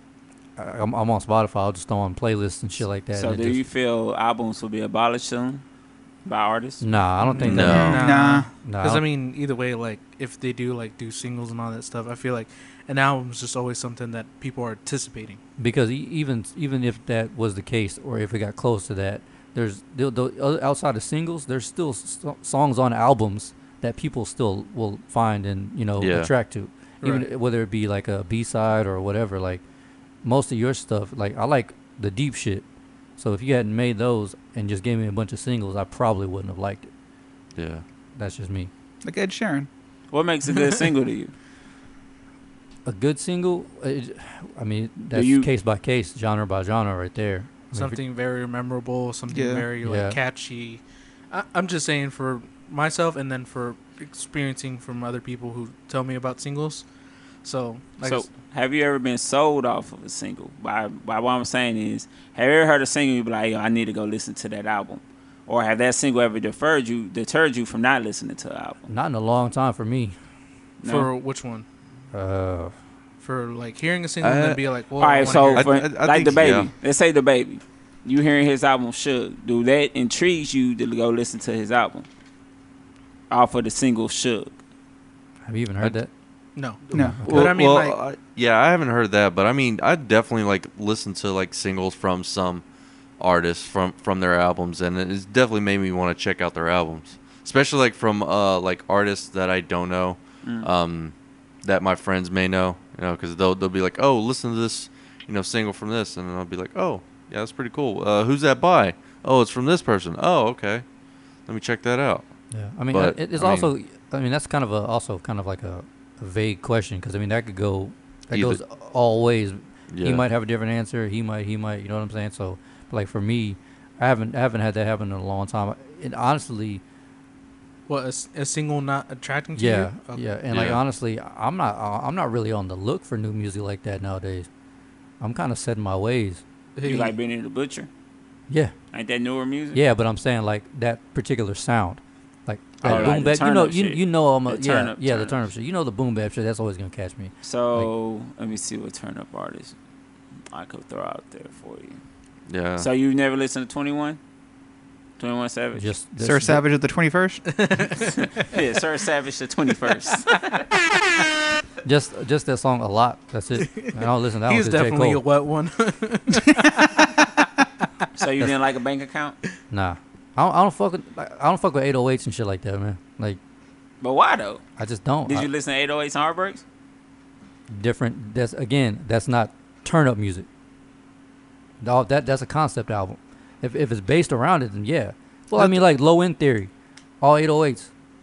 I- I'm, I'm on Spotify, I'll just throw on playlists and shit like that. So and it do just- you feel albums will be abolished soon by artists? Nah, I don't think No. that. Nah. Nah, Because I don't- mean, either way, like if they do like do singles and all that stuff, I feel like an album's just always something that people are anticipating. because e- even even if that was the case or if it got close to that there's the, the other- outside of singles there's still s- so- songs on albums that people still will find and you know Yeah. attract to even Right. i- whether it be like a b-side or whatever like most of your stuff like i like the deep shit so if you hadn't made those and just gave me a bunch of singles i probably wouldn't have liked it yeah. that's just me Like Ed Sheeran. What makes a good single to you? a good single uh, it, i mean that's you- case by case genre by genre right there I mean, if you- Something very memorable, something Yeah. very like Yeah. catchy. I, I'm just saying for myself, and then for experiencing from other people who tell me about singles. So, like, so, have you ever been sold off of a single? By, by what I'm saying is, have you ever heard a single you be like, yo, I need to go listen to that album? Or have that single ever deferred you, deterred you from not listening to the album? not in a long time for me No? for which one? Uh, For like hearing a single and Uh, then be like, well, All right, I wanna so hear it. for, I- I- I like think- the baby, yeah. let's say the baby, you hearing his album Shook, do that intrigues you to go listen to his album? Off of the single Shook. have you even heard that? no, No. But I mean, like- I- yeah, I haven't heard that, but I mean, I definitely like listen to like singles from some artists from from their albums, and it's definitely made me want to check out their albums, especially like from uh like artists that I don't know, Mm. um, that my friends may know, you know, because they'll they'll be like, oh, listen to this, you know, single from this, and I'll be like, oh, yeah, that's pretty cool. Uh, who's that by? Oh, it's from this person. Oh, okay, let me check that out. Yeah. I mean, But, I- it, it's I mean- also. I mean, that's kind of a also kind of like a, a vague question because I mean that could go that Either- goes all ways. He Yeah. might have a different answer. He might. He might. You know what I'm saying? So, but like for me, I haven't I haven't had that happen in a long time. And honestly, what a, s- a single not attracting to yeah, you? Okay. yeah. And like Yeah. honestly, I'm not I'm not really on the look for new music like that nowadays. I'm kind of set in my ways. You like being in the butcher? Yeah. Ain't that newer music? Yeah, but I'm saying like that particular sound, like that Oh, like boom the bap. You know, turn-up you shit. you know I'm a The yeah turn-up- yeah the turn-up turn up shit. You know the boom bap shit. That's always gonna catch me. So let me see what turn up artists I could throw out there for you. Yeah. So you never listened to Twenty One? Twenty One Savage. Just this- Sir Savage of the 21st? yeah, Sir Savage the twenty first. Just just that song a lot. That's it. I don't listen to that He's one. 'cause J. definitely a Cole. wet one. so you didn't like a bank account? Nah, I don't, I don't fuck with like, I don't fuck with 808s and shit like that, man. Like But why though? I just don't. Did I- you listen to 808s and Heartbreaks? different. That's again, that's not turn up music. No, that that's a concept album. If if it's based around it, then yeah. Well, I mean, like Low End Theory, all 808s.